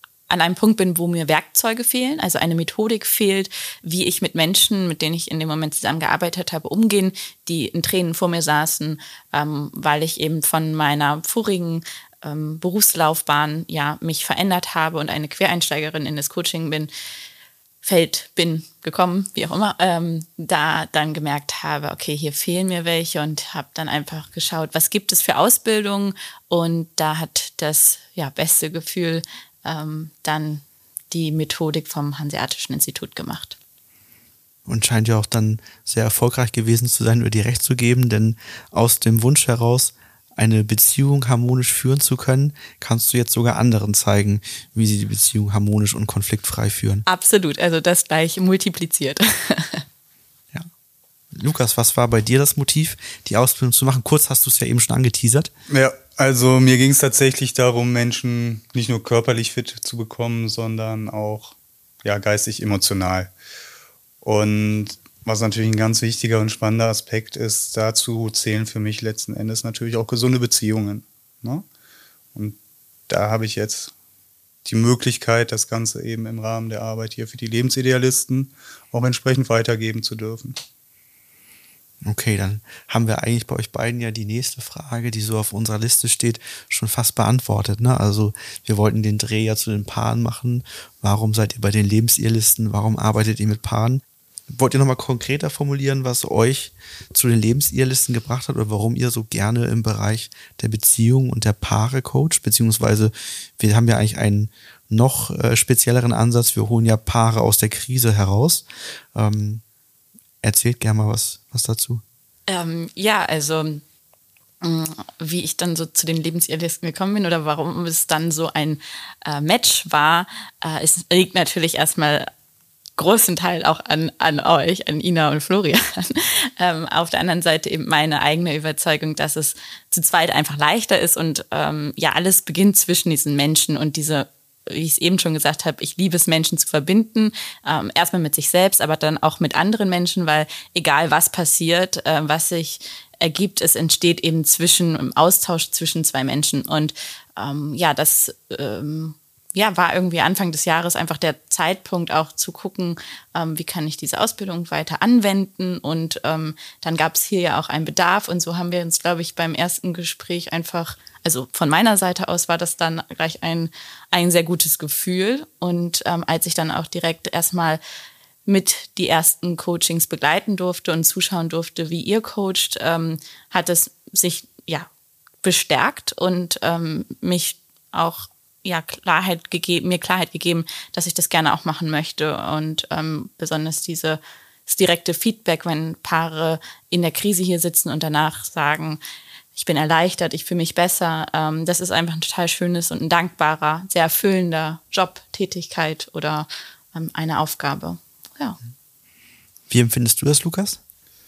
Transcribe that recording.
an einem Punkt bin, wo mir Werkzeuge fehlen, also eine Methodik fehlt, wie ich mit Menschen, mit denen ich in dem Moment zusammengearbeitet habe, umgehen, die in Tränen vor mir saßen, ähm, weil ich eben von meiner vorigen ähm, Berufslaufbahn ja mich verändert habe und eine Quereinsteigerin in das Coaching bin, Feld bin gekommen, wie auch immer, ähm, da dann gemerkt habe, okay, hier fehlen mir welche und habe dann einfach geschaut, was gibt es für Ausbildungen und da hat das ja beste Gefühl ähm, dann die Methodik vom Hanseatischen Institut gemacht. Und scheint ja auch dann sehr erfolgreich gewesen zu sein, über die Recht zu geben, denn aus dem Wunsch heraus, eine Beziehung harmonisch führen zu können, kannst du jetzt sogar anderen zeigen, wie sie die Beziehung harmonisch und konfliktfrei führen. Absolut, also das gleich multipliziert. ja. Lukas, was war bei dir das Motiv, die Ausbildung zu machen? Kurz hast du es ja eben schon angeteasert. Ja, also mir ging es tatsächlich darum, Menschen nicht nur körperlich fit zu bekommen, sondern auch ja, geistig, emotional. Und was natürlich ein ganz wichtiger und spannender Aspekt ist, dazu zählen für mich letzten Endes natürlich auch gesunde Beziehungen. Ne? Und da habe ich jetzt die Möglichkeit, das Ganze eben im Rahmen der Arbeit hier für die Lebensidealisten auch entsprechend weitergeben zu dürfen. Okay, dann haben wir eigentlich bei euch beiden ja die nächste Frage, die so auf unserer Liste steht, schon fast beantwortet. Ne? Also wir wollten den Dreh ja zu den Paaren machen. Warum seid ihr bei den Lebensirrlisten? Warum arbeitet ihr mit Paaren? Wollt ihr nochmal konkreter formulieren, was euch zu den Lebensirrlisten gebracht hat oder warum ihr so gerne im Bereich der Beziehung und der Paare coacht? Beziehungsweise wir haben ja eigentlich ein noch äh, spezielleren Ansatz. Wir holen ja Paare aus der Krise heraus. Ähm, erzählt gerne mal was, was dazu. Ähm, ja, also mm, wie ich dann so zu den Lebensidealisten gekommen bin oder warum es dann so ein äh, Match war, äh, es liegt natürlich erstmal großen Teil auch an, an euch, an Ina und Florian. ähm, auf der anderen Seite eben meine eigene Überzeugung, dass es zu zweit einfach leichter ist und ähm, ja, alles beginnt zwischen diesen Menschen und diese wie ich es eben schon gesagt habe, ich liebe es, Menschen zu verbinden. Ähm, erstmal mit sich selbst, aber dann auch mit anderen Menschen, weil egal was passiert, äh, was sich ergibt, es entsteht eben zwischen, im Austausch zwischen zwei Menschen. Und ähm, ja, das ähm, ja, war irgendwie Anfang des Jahres einfach der Zeitpunkt auch zu gucken, ähm, wie kann ich diese Ausbildung weiter anwenden. Und ähm, dann gab es hier ja auch einen Bedarf. Und so haben wir uns, glaube ich, beim ersten Gespräch einfach, also von meiner Seite aus war das dann gleich ein, ein sehr gutes Gefühl. Und ähm, als ich dann auch direkt erstmal mit die ersten Coachings begleiten durfte und zuschauen durfte, wie ihr coacht, ähm, hat es sich ja bestärkt und ähm, mich auch ja, Klarheit gegeben, mir Klarheit gegeben, dass ich das gerne auch machen möchte. Und ähm, besonders diese das direkte Feedback, wenn Paare in der Krise hier sitzen und danach sagen, ich bin erleichtert, ich fühle mich besser. Ähm, das ist einfach ein total schönes und ein dankbarer, sehr erfüllender Job, Tätigkeit oder ähm, eine Aufgabe. Ja. Wie empfindest du das, Lukas?